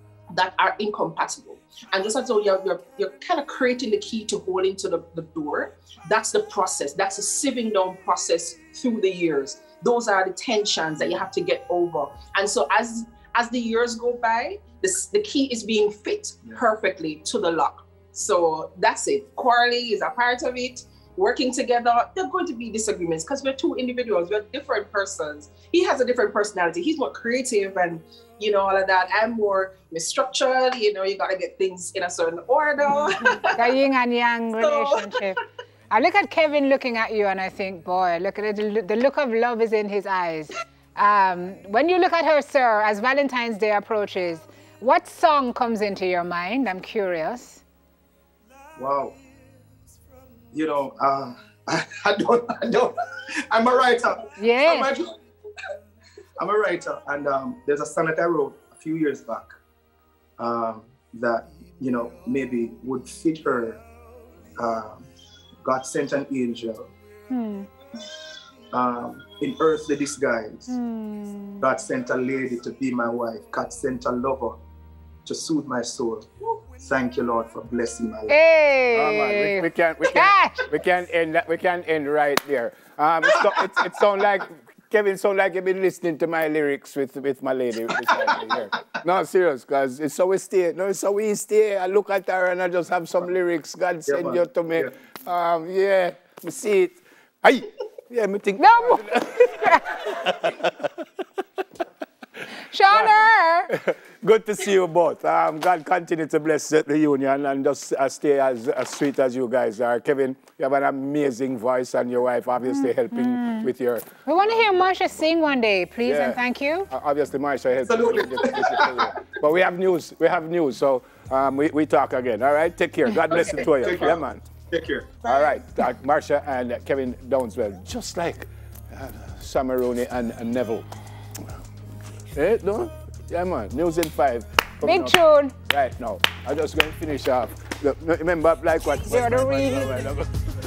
that are incompatible. And just as though you're, you're, you're kind of creating the key to hold into the, the door, that's the process. That's a sieving down process through the years. Those are the tensions that you have to get over. And so as as the years go by, this, the key is being fit yeah. perfectly to the lock. So that's it. Quarreling is a part of it working together, there are going to be disagreements because we're two individuals, we're different persons. He has a different personality. He's more creative and you know all of that. I'm more structured. You know, you gotta get things in a certain order. the yin and yang relationship. I look at Kevin looking at you and I think, boy, look at it. The look of love is in his eyes. Um, when you look at her, sir, as Valentine's Day approaches, what song comes into your mind? I'm curious. Wow you know, uh, I, I, don't, I don't, I'm a writer. Yeah. I'm a, I'm a writer, and um, there's a sonnet I wrote a few years back um, that, you know, maybe would fit her. Um, God sent an angel. Hmm. Um, in earthly disguise, hmm. God sent a lady to be my wife. God sent a lover to soothe my soul. Thank you, Lord, for blessing my life. Hey! Oh, we, we can't, we can't, we can't end that. We can't end right there. Um, it, so, it, it sounds like Kevin sound like you've been listening to my lyrics with with my lady. No, serious, because it's so we stay. No, it's so we stay. I look at her and I just have some lyrics. God send yeah, you to me. Yeah. Um, yeah, me see it. Hey, yeah, me think. No. Shauna! Good to see you both. Um, God continue to bless the union and just uh, stay as, as sweet as you guys are. Kevin, you have an amazing voice and your wife obviously mm. helping mm. with your... We want to hear Marsha sing one day, please, yeah. and thank you. Uh, obviously, Marsha helps. Absolutely. but we have news. We have news, so um, we, we talk again. All right? Take care. God bless okay. you to you. Take yeah, man. Take care. Bye. All right. Uh, Marsha and Kevin Downswell, just like uh, Rooney and, and Neville. Eh, no? Yeah, man. News in five. Big tune. Right now. I'm just going to finish off. Remember, like what? You're the reason.